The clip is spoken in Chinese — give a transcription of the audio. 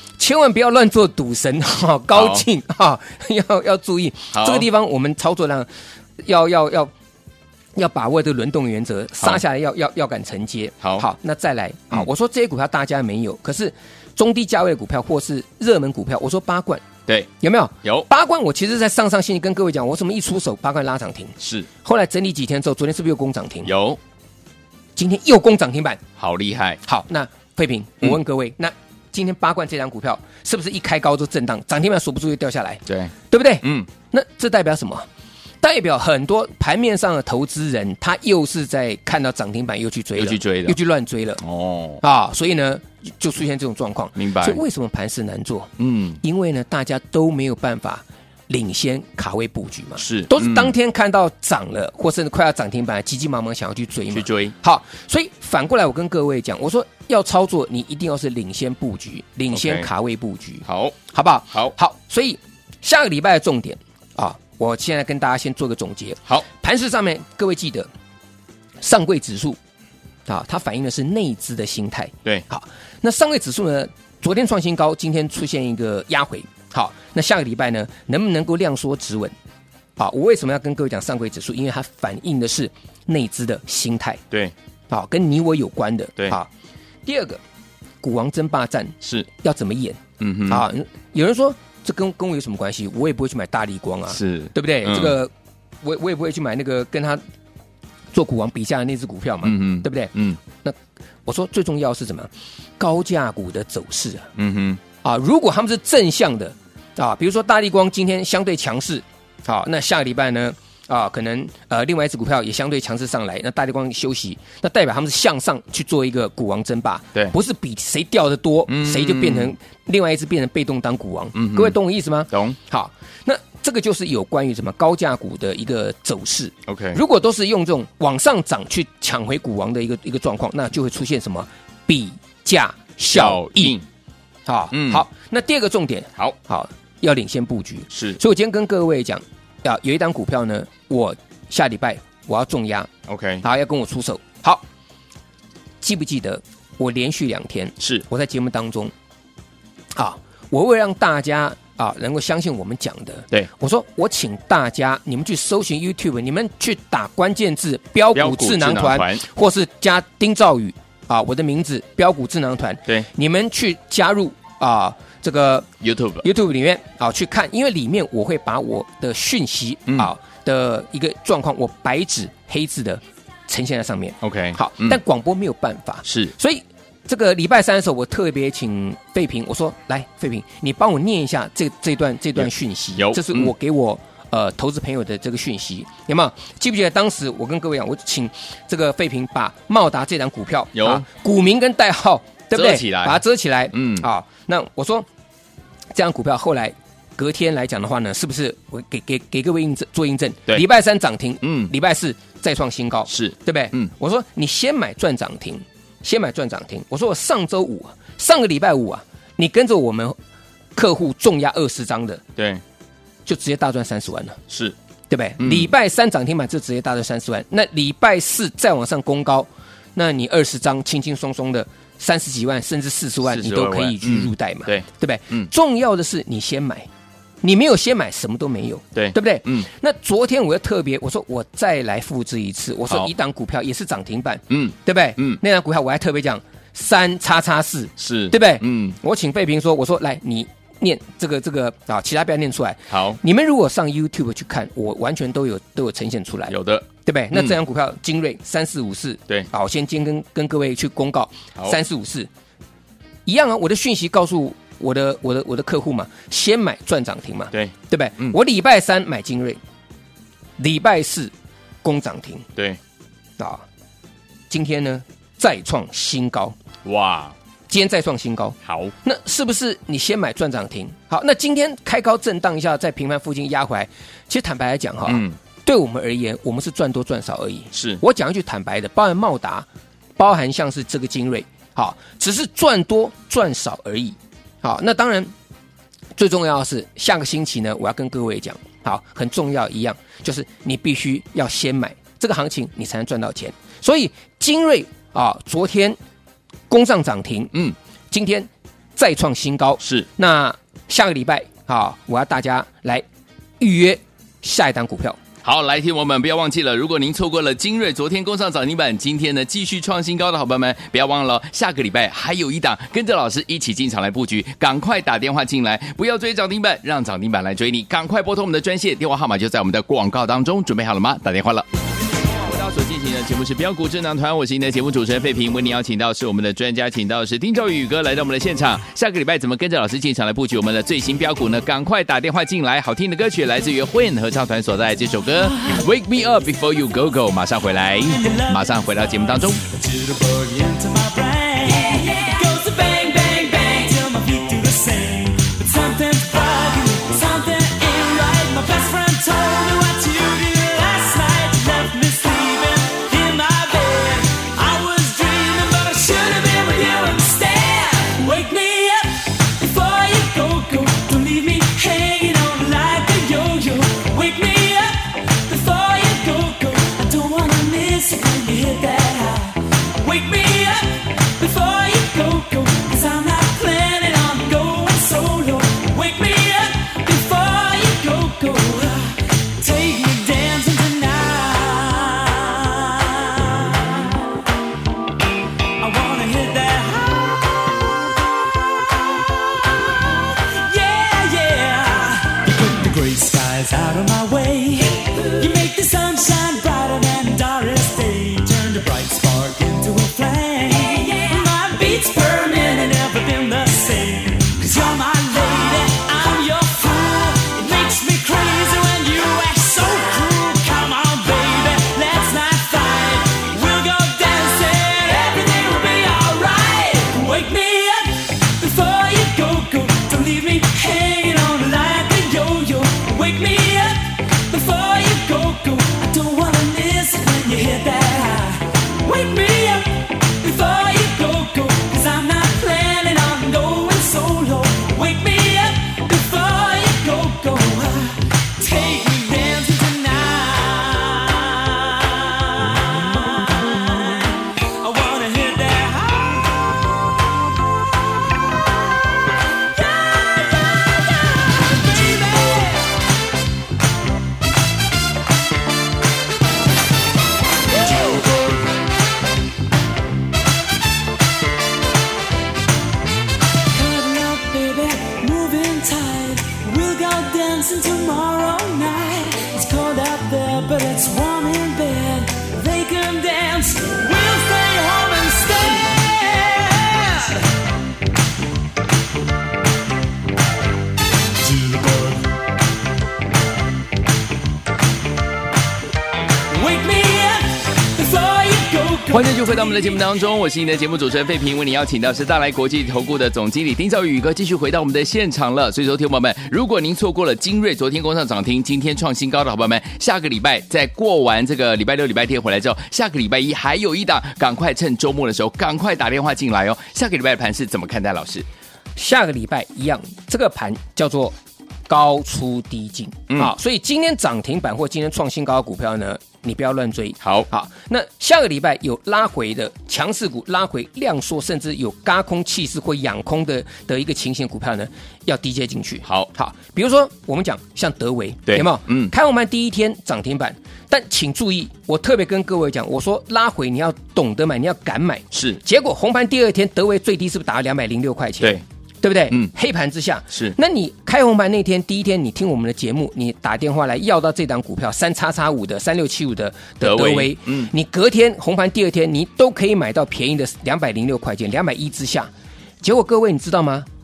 千万不要乱做赌神哈，高进哈， 要要注意好这个地方，我们操作量要要要要把握这个轮动原则，好杀下来要要要敢承接。好好，那再来啊嗯，我说这些股票大家没有，可是中低价位的股票或是热门股票，我说八冠对，有没有？有八冠，我其实在上上星期跟各位讲，我怎么一出手八冠拉涨停，是后来整理几天之后，昨天是不是又攻涨停？有，今天又攻涨停板。好厉害，好，那废平，嗯我问各位，那今天八冠这张股票是不是一开高就震荡，涨停板锁不住就掉下来，对，对不对？嗯，那这代表什么？代表很多盘面上的投资人，他又是在看到涨停板又去追了，又去追了又去乱追了哦，啊！所以呢，就出现这种状况。明白所以为什么盘势难做？嗯，因为呢，大家都没有办法领先卡位布局嘛，是都是嗯当天看到涨了，或甚至快要涨停板，急急忙忙想要去追嘛。去追，好，所以反过来我跟各位讲，我说要操作，你一定要是领先布局，领先 OK 卡位布局好，好不好？好，好，所以下个礼拜的重点啊，我现在跟大家先做个总结。好，盘市上面，各位记得，上柜指数啊，它反映的是内资的心态。对，好，那上柜指数呢，昨天创新高，今天出现一个压回。好，那下个礼拜呢，能不能够量缩止稳？好，我为什么要跟各位讲上柜指数？因为它反映的是内资的心态，对，好，跟你我有关的。对好，第二个，股王争霸战是，要怎么演？嗯哼，啊，有人说这跟跟我有什么关系？我也不会去买大力光啊，是，对不对？嗯这个我我也不会去买那个跟他做股王比价的那只股票嘛，嗯嗯，对不对？嗯我说最重要是什么？高价股的走势啊嗯哼，啊！如果他们是正向的啊，比如说大力光今天相对强势，好，那下个礼拜呢？啊，可能呃，另外一只股票也相对强势上来，那大力光休息，那代表他们是向上去做一个股王争霸，对不是比谁掉的多，嗯谁就变成另外一只变成被动当股王，嗯哼各位懂我意思吗？懂好，那这个就是有关于什么高价股的一个走势。 ，OK，如果都是用这种往上涨去抢回股王的一个一个状况，那就会出现什么比价效应。好，嗯啊好，那第二个重点，好，好，要领先布局。是所以我今天跟各位讲，啊，有一档股票呢，我下礼拜我要重压， ，OK，然后要跟我出手。好，记不记得我连续两天是我在节目当中啊，我为了让大家啊能够相信我们讲的，对，我说我请大家你们去搜寻 YouTube，你们去打关键字“标标股股哦智囊智囊团”团或是加丁兆宇啊，我的名字“标股智囊团”，对你们去加入啊这个 YouTube YouTube 里面啊去看，因为里面我会把我的讯息嗯啊的一个状况，我白纸黑字的呈现在上面。 OK 好嗯，但广播没有办法，是所以这个礼拜三的时候，我特别请费平，我说来，费平，你帮我念一下这这段这段讯息，有这是嗯我给我。呃，投资朋友的这个讯息有没有？记不记得当时我跟各位讲，我请这个费平把茂达这档股票有啊股名跟代号，对不对？遮起来把它遮起来。嗯啊，那我说这张股票后来隔天来讲的话呢，是不是我给给给各位印证做印证？对礼拜三涨停，嗯礼拜四再创新高，是对不对？嗯嗯，我说你先买赚涨停，先买赚涨停。我说我上周五、啊，上个礼拜五啊，你跟着我们客户重压二十张的，对就直接大赚三十万了，是对不对？嗯礼拜三涨停板就直接大赚三十万，那礼拜四再往上攻高，那你二十张轻轻松松的三十几万甚至四十万， 40你都可万以去嗯入袋嘛，对对不对？嗯重要的是你先买，你没有先买，什么都没有。对对不对？嗯那昨天我又特别，我说我再来复制一次，我说好一档股票也是涨停板，嗯对不对？嗯那档股票我还特别讲三叉叉四，是对不对嗯我请费平说，我说来你念这个这个啊，其他不要念出来。好你们如果上 YouTube 去看，我完全都有都有呈现出来，有的对不对？那嗯这张股票精锐三四五四，对好，我先今天跟跟各位去公告好三四五四一样啊，我的讯息告诉我的我的我的客户嘛，先买赚涨停嘛，对对不对？嗯我礼拜三买精锐，礼拜四攻涨停对啊，今天呢再创新高，哇今天再创新高，好那是不是你先买赚涨停？好，那今天开高震荡一下，在平盘附近压回来，其实坦白来讲哈，嗯对我们而言，我们是赚多赚少而已。是我讲一句坦白的，包含茂达，包含像是这个精锐，好，只是赚多赚少而已。好，那当然最重要的是下个星期呢，我要跟各位讲，好，很重要一样就是你必须要先买这个行情，你才能赚到钱。所以精锐啊，昨天攻上涨停，嗯今天再创新高。是那下个礼拜啊，我要大家来预约下一档股票。好，来，听友们不要忘记了，如果您错过了精锐昨天攻上涨停板，今天呢继续创新高的好朋友们，不要忘了哦，下个礼拜还有一档，跟着老师一起进场来布局，赶快打电话进来，不要追涨停板，让涨停板来追你，赶快拨通我们的专线，电话号码就在我们的广告当中，准备好了吗？打电话了。回到所进行的节目是标股智囊团，我是您的节目主持人费平，为您邀请到是我们的专家，请到是丁兆宇宇哥来到我们的现场。下个礼拜怎么跟着老师进场来布局我们的最新标股呢？赶快打电话进来，好听的歌曲来自于混合唱团所带来这首歌《Wake Me Up Before You Go Go》，马上回来，马上回到节目当中。 to the boogie into my brain. Goes to bang, bang, bang till my feet do the same. But something's bugging, me, something ain't right. My best friend told me what you did last night. You left me sleeping in my bed. I was dreaming, but I should have been with you instead. Wake me up before you go, go. Don't leave me hanging on like a yo-yo. Wake me up before you go, go. I don't wanna miss it when you hit that high. Wake me up before you go, go. Cause I'm not planning on going solo. Wake me up before you go, go. Take me dancing tonight. I wanna hit that high. yeah, yeah. You put the gray skies out of my way. You make the sunshine brighter than Doris Day. Turned a bright spark into a flame. My beats per minute never been the same. Cause you're my lady, I'm your fool. It makes me crazy when you act so cruel. Come on, baby, let's not fight. We'll go dancing, everything will be alright. Wake me up before you go, go. Don't leave me hanging on like a yo-yo. Wake me up before you go, go. I don't wanna miss it when you hit that high. Wake me up before you go, go. Cause I'm not planning on going solo. Wake me up before you go, go. Take me dancing tonight. 欢迎就回到我们的节目当中，我是你的节目主持人费平，为你邀请到是大来国际投顾的总经理丁兆宇宇哥，继续回到我们的现场了。所以，说，听众朋友们，如果您错过了精锐昨天攻上涨停，今天创新高的好朋友们，下个礼拜在过完这个礼拜六、礼拜天回来之后，下个礼拜一还有一档，赶快趁周末的时候赶快打电话进来哦。下个礼拜的盘是怎么看待？老师，下个礼拜一样，这个盘叫做高出低进嗯啊，所以今天涨停板或今天创新高的股票呢，你不要乱追。好好，那下个礼拜有拉回的强势股，拉回量缩，甚至有嘎空气势或养空的的一个情形，股票呢要低接进去。好好，比如说我们讲像德维，对有没有？嗯嗯，开红盘第一天涨停板，但请注意，我特别跟各位讲，我说拉回你要懂得买，你要敢买。是结果红盘第二天，德维最低是不是打了两百零六块钱？对，对不对？嗯黑盘之下是那你开红盘那天，第一天你听我们的节目，你打电话来要到这档股票三叉叉五的三六七五的德的威德威，嗯嗯，你隔天红盘第二天，你都可以买到便宜的两百零六块钱，两百一之下。结果各位你知道吗？